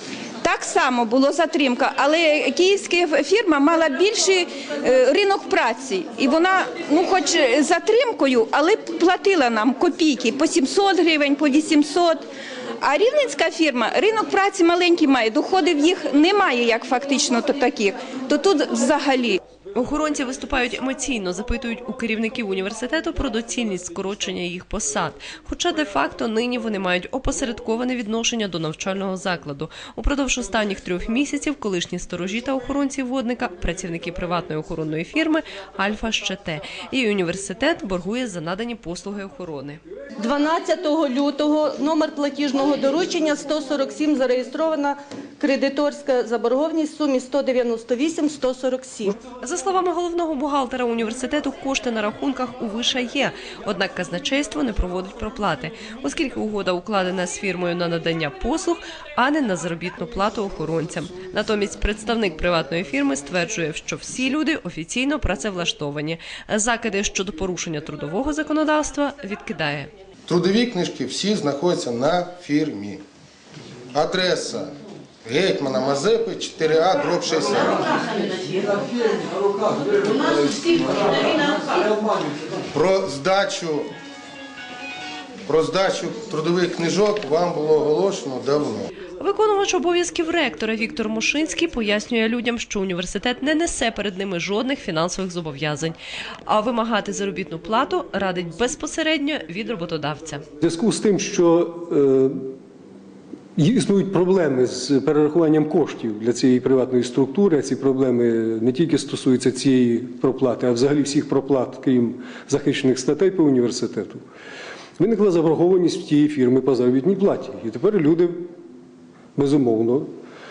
Так само було затримка, але київська фірма мала більший е, ринок праці, і вона, ну, хоч затримкою, але платила нам копійки по 700 гривень, по 800. А рівненська фірма ринок праці маленький має, доходів їх немає, як фактично таких. То тут взагалі. Охоронці виступають емоційно, запитують у керівників університету про доцільність скорочення їх посад. Хоча де-факто нині вони мають опосередковане відношення до навчального закладу. Упродовж останніх трьох місяців колишні сторожі та охоронці водника, працівники приватної охоронної фірми Альфа Щете. І університет боргує за надані послуги охорони. 12 лютого номер платіжного доручення 147 зареєстрована кредиторська заборгованість в сумі 198 147. За словами головного бухгалтера університету, кошти на рахунках у виша є. Однак казначейство не проводить проплати, оскільки угода укладена з фірмою на надання послуг, а не на заробітну плату охоронцям. Натомість представник приватної фірми стверджує, що всі люди офіційно працевлаштовані. Закиди щодо порушення трудового законодавства відкидає. Трудові книжки всі знаходяться на фірмі. Адреса Гетьмана Мазепи 4А дроб 60. Про здачу, про здачу трудових книжок вам було оголошено давно. Виконувач обов'язків ректора Віктор Мошинський пояснює людям, що університет не несе перед ними жодних фінансових зобов'язань, а вимагати заробітну плату радить безпосередньо від роботодавця. В зв'язку з тим, що е, існують проблеми з перерахуванням коштів для цієї приватної структури, ці проблеми не тільки стосуються цієї проплати, а взагалі всіх проплат, крім захищених статей по університету, виникла заборгованість в тієї фірми по заробітній платі. І тепер люди, безумовно,